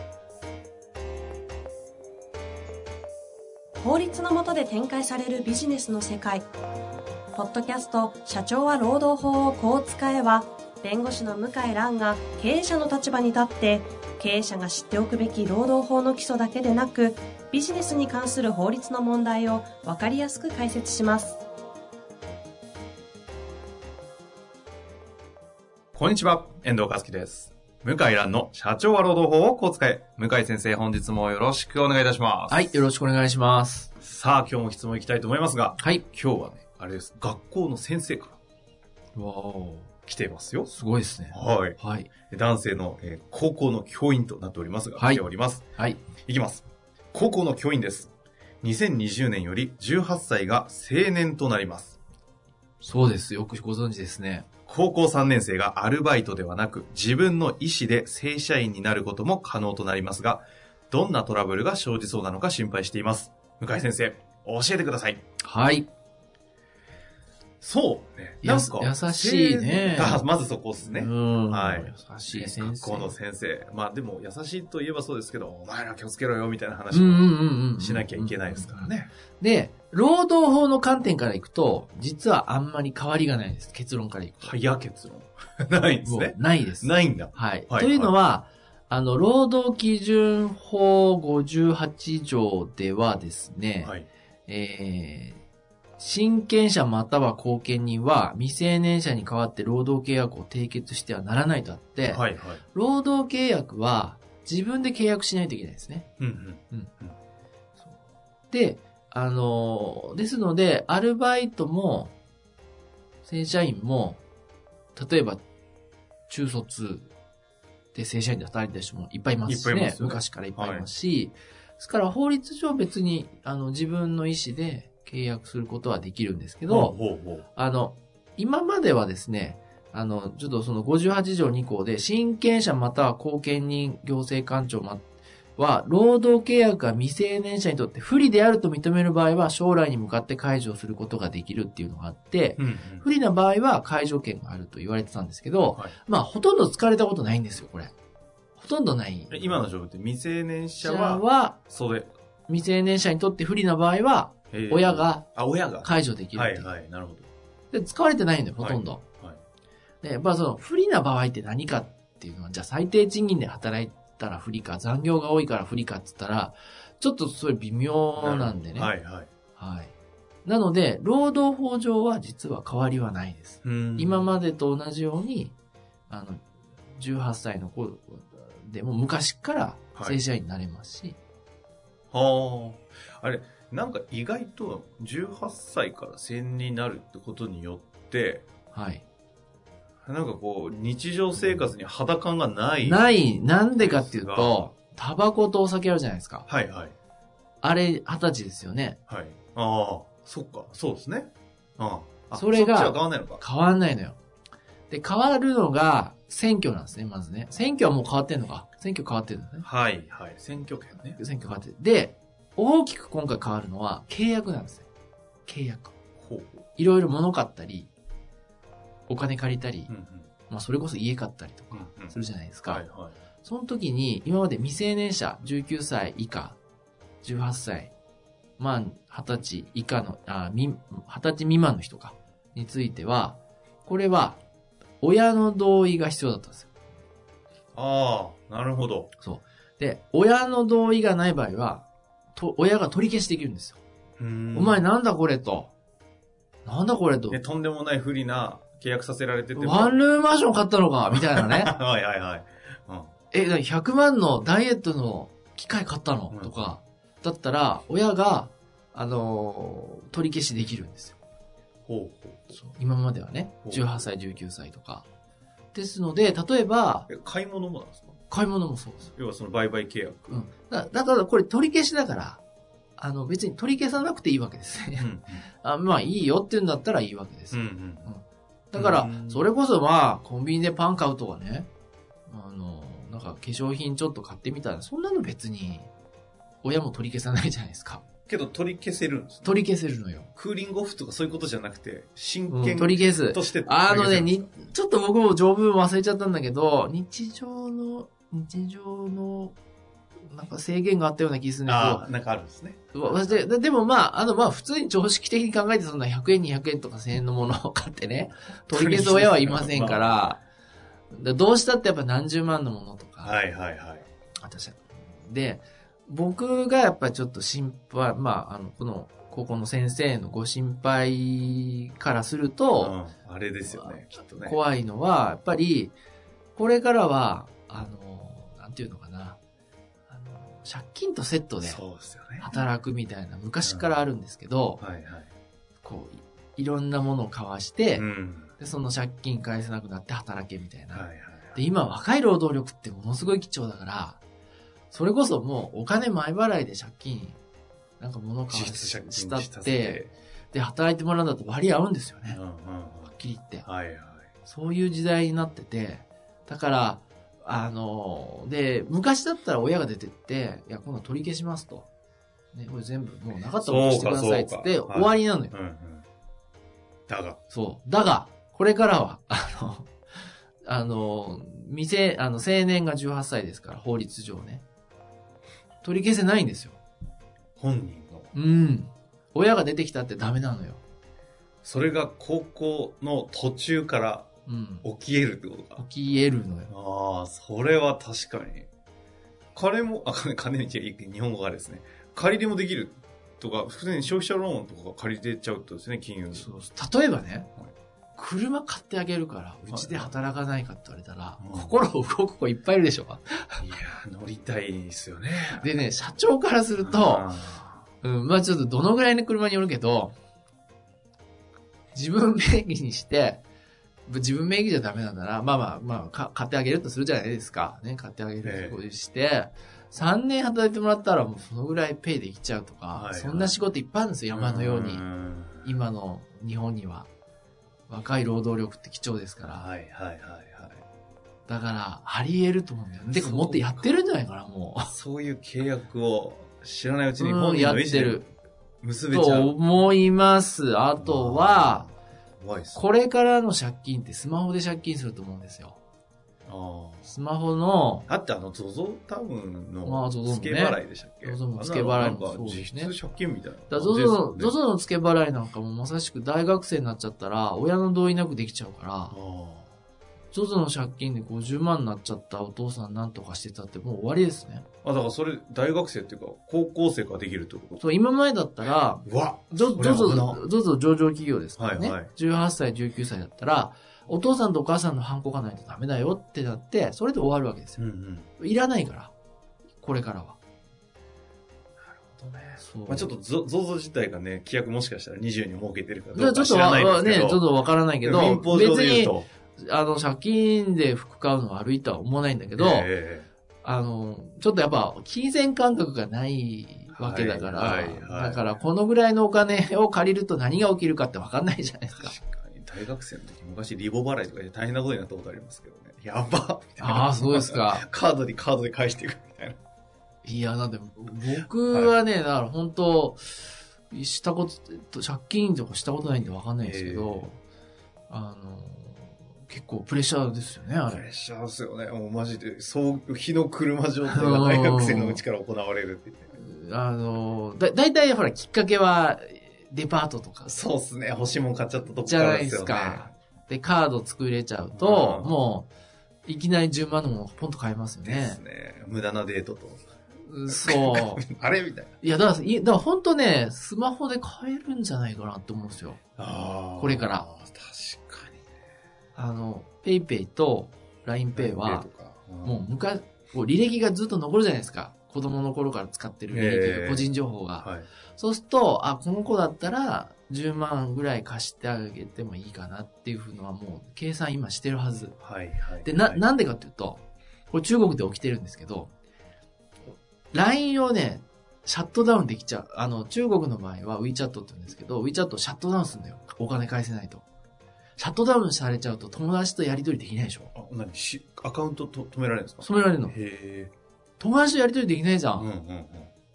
法律の下で展開されるビジネスの世界ポッドキャスト「社長は労働法をこう使えば」弁護士の向井蘭が経営者の立場に立って経営者が知っておくべき労働法の基礎だけでなくビジネスに関する法律の問題を分かりやすく解説しますこんにちは、遠藤和樹です。向井蘭の社長は労働法をこう使え。向井先生、本日もよろしくお願いいたします。はい、よろしくお願いします。さあ、今日も質問いきたいと思いますが、はい。今日はね、あれです。学校の先生からわお、来てますよ。すごいですね。はい。はい。男性の、えー高校の教員となっておりますが、はい来ております。はい。いきます。高校の教員です。2020年より18歳が成年となります。そうです。よくご存知ですね。高校3年生がアルバイトではなく自分の意思で正社員になることも可能となりますが、どんなトラブルが生じそうなのか心配しています。向井先生、教えてください。はい。そうね。やなんすか。優しいねせーあまずそこですね。うん。はい。優しい先学生。校の先生。まあでも優しいといえばそうですけど、お前ら気をつけろよみたいな話うんうんもうんうん。しなきゃいけないですから。ね。で、労働法の観点からいくと、実はあんまり変わりがないです。結論からいくと。早結論。 ないんですもうね。ないです。ないんだ。はい。はいというのは、あの、労働基準法58条ではですね、はい。えー親権者または後見人は未成年者に代わって労働契約を締結してはならないとあって、はいはい。労働契約は自分で契約しないといけないですね。うんうん。そうで、あのーですので、アルバイトも、正社員も、例えば、中卒で正社員で働いてる人もいっぱいいますしいっぱいいね。ますよね昔からいっぱいいますし、ですから法律上別に、あの、自分の意思で契約することはできるんですけど、ほうほう。あの、今まではですね、あの、ちょっとその58条2項で、親権者または後見人行政官庁まは、労働契約が未成年者にとって不利であると認める場合は、将来に向かって解除することができるっていうのがあって、うんうん。不利な場合は解除権があると言われてたんですけど、はいまあ、ほとんど使われたことないんですよ、これ。ほとんどない。え今の条文って未成年者者は、は、それ、未成年者にとって不利な場合は、えー親。があ、親が。解除できるっはていういはい、なるほど。で、使われてないんだよ、ほとんど。はいはいで、やっぱその、不利な場合って何かっていうのは、じゃあ最低賃金で働いたら不利か、残業が多いから不利かって言ったら、ちょっとそれ微妙なんでね。はいはい。はい。なので、労働法上は実は変わりはないです。今で。までと同じように、あの、18歳の子でも昔から正社員になれますし、はあ。あれ、なんか意外と18歳から成人になるってことによって、はい。なんかこう、日常生活に肌感がない。い。ない、なんでかっていうと、タバコとお酒あるじゃないですか。はいはい。あれ、二十歳ですよね。はい。ああ、そっか、そうですね。ああ。それがそっちは変わんないのか。変わんないのよ。で、変わるのが選挙なんですね、まずね。選挙はもう変わってんのか。選挙変わってるのね。はいはい。選挙権ね。選挙変わってる。で、大きく今回変わるのは契約なんですね。契約。ほうほいろいろ物買ったり、お金借りたりう。う、んまあそれこそ家買ったりとうん。かうんうんするじゃないですか。はいはい。その時に今まで未成年者、19歳以下、18歳、まあ20歳以下の、あ、み、20歳未満の人か、については、これは親の同意が必要だったんですよ。ああ、なるほど。で、親の同意がない場合は、と、親が取り消しできるんですよ。おお前なんだこれと。なんだこれとね、。とんでもない不利な契約させられてても。ワンルームマンション買ったのかみたいなね。はいはいはい。うん。え、だから100万のダイエットの機械買ったのうんとか、だったら、親が、あのー取り消しできるんですよ。ほうほう。今まではね、ほう18歳、19歳とか。ですので、例えば、え、買い物もなんですか買い物もそうです。要はその売買契約。うん。だだから、これ取り消しだから、あの、別に取り消さなくていいわけですね。 ん。あまあいいよって言うんだったらいいわけです。うんうん。だからう、んそれこそまあ、コンビニでパン買うとかね、あの、なんか化粧品ちょっと買ってみたら、そんなの別に、親も取り消さないじゃないですか。けど取り消せるんです、取り消せるのよ。クーリングオフとかそういうことじゃなくて、真うん剣取り消す。として、あのね、にに、ちょっと僕も条文忘れちゃったんだけど、日常の、日常の、なんか制限があったような気するんだあーなんかあるんですね。けどわわで、ででもまあ、あのまあ普通に常識的に考えてそんな100円200円とか1000円のものを 買ってね、取り消す親はいませんから、だどうしたってやっぱ何十万のものとか、はいはいはい。私はで、僕がやっぱりちょっと心配、まあ、あの、この高校の先生のご心配からすると、うん、あれですよね、きっとね。怖いのは、やっぱり、これからは、あの、なんていうのかな、あの借金とセットでそうですよね。働くみたいな、昔からあるんですけど、はいはい。こう、いいろんなものを交わして、うん。で、その借金返せなくなって働けみたいな。はいはいで、今若い労働力ってものすごい貴重だから、それこそもうお金前払いで借金、なんか物買わ実質し借金しせたって、、で、働いてもらうんだと割合合うんですようんねう。んうん。はっきり言って。はいはい。そういう時代になってて、だから、あの、で、昔だったら親が出てって、いや、今度取り消しますと。ね、これ全部もうなかったことにしてくださいっつそうかそってうか終わりなのよ。うんうん。だが、そう。だが、これからは、 あの、あの、未成、あの、青年が18歳ですから、法律上ね。取り消せないんですよ。本人の、うん。親が出てきたってダメなのよ。それが高校の途中からうん。起き得るってことか。起き得るのよ。ああ、それは確かに。金も、あ、金、金に違う、日本語がですね。借り入れもできるとか、普通に消費者ローンとか借りれちゃうってことですね、金融の。そう例えばねはい、車買ってあげるから、いうちで働かないかって言われたらうん、心動く子いっぱいいるでしょ。いやー、乗りたいですよね。でね、社長からすると、あうん、まあちょっとどのぐらいの車によるけど、自分名義にして、自分名義じゃダメなんだなら、まあまあまあか、買ってあげるとするじゃないですか。ね、買ってあげえるえとして、3年働いてもらったらもうそのぐらいペイできちゃうとか、はいはいそんな仕事いっぱいあるんですーよ、山のように。ん今の日本には若い労働力って貴重ですから。はいはいはいはだから、あり得ると思うんだよね。てか、もっとやってるんじゃないかな、もい。そういう契約を知らないうう。ちに本人やっの意思てでる。結べとちゃう。思います。あとは、怖いっすね。これからの借金ってスマホで借金すると思うんですよ。あスマホの、あ。だってあの、ゾゾタウンまのあ ZOZO もね付け払いでしたっけ ZOZO も付け払いもあんなのなんかそうですね実質借金みたいな。だゾゾの、ゾゾゾの付け払いなんかもまさしく大学生になっちゃったら、親の同意なくできちゃうから、ああ。ゾゾの借金で50万になっちゃったお父さんなんとかしてたってもう終わりですね。あ、だからそれ、大学生っていうか、高校生ができるってことそう、今前だったら、うわゾそれゾは危なゾゾゾ上場企業ですからね、はいはい18歳19歳だったらお父さんとお母さんのハンコがないとダメだよってなってそれで終わるわけですうんようん。なるいらないからこれからはほどね。そうまあちょっとゾ、ゾゾ自体がね、規約もしかしたら20に設けてるかじゃどあうちょかっ知とらわないですけね、ちょど。っとわからないけど、民法上別で言うに、と。あの、借金で服買うのは悪いとは思わないんだけど、えあの、ちょっとやっぱ、金銭感覚がないわけだから、はいはいはいだから、このぐらいのお金を借りると何が起きるかってわかんないじゃないですえか。確かに、大学生の時、昔リボ払いとかで大変なことになったことありますけどね。やばみたいなああ、そうです。か。 カードにカードで返していくみたいな。 いや、なんで、僕はね、だから本当、したこと、借金とかしたことないんでわかんないですけど、あの、結構プレッシャーですよね、あプレれ。ッシャーですよね。もうマジで、そう、日の車状態が大学生のうちから行われるって言って。あの、だ、大体ほら、きっかけは、デパートとか、そうっすね。欲しいもん買っちゃったとこじかゃならいでですすよね。か。で、カード作れちゃうと、うんもう、いきなり10万のものポンと買えますよでねす。ね。無駄なデートと。 そう。あれみたいな。いや、だから、いだから本当ね、スマホで買えるんじゃないかなって思うんですよ。あーこれから。確かに。あの、ペイペイと LINEPay は、ペイとか、もう昔、こう履歴がずっと残るじゃないですか。子供の頃から使ってる履歴えが、え個人情報が。はい。そうすると、あ、この子だったら10万ぐらい貸してあげてもいいかなっていうふうのはもう計算今してるはず。はい、はい。で、な、はい、なんでかっていうと、これ中国で起きてるんですけど、LINE をね、シャットダウンできちゃう。あの、中国の場合は WeChat って言うんですけど、WeChat をシャットダウンするんだよ。お金返せないと。シャットダウンされちゃうと友達とやり取りできないでしょ。あ、なに、し、アカウントと止められるんですか止められるの。へえ。友達とやり取りできないじゃうんん。うん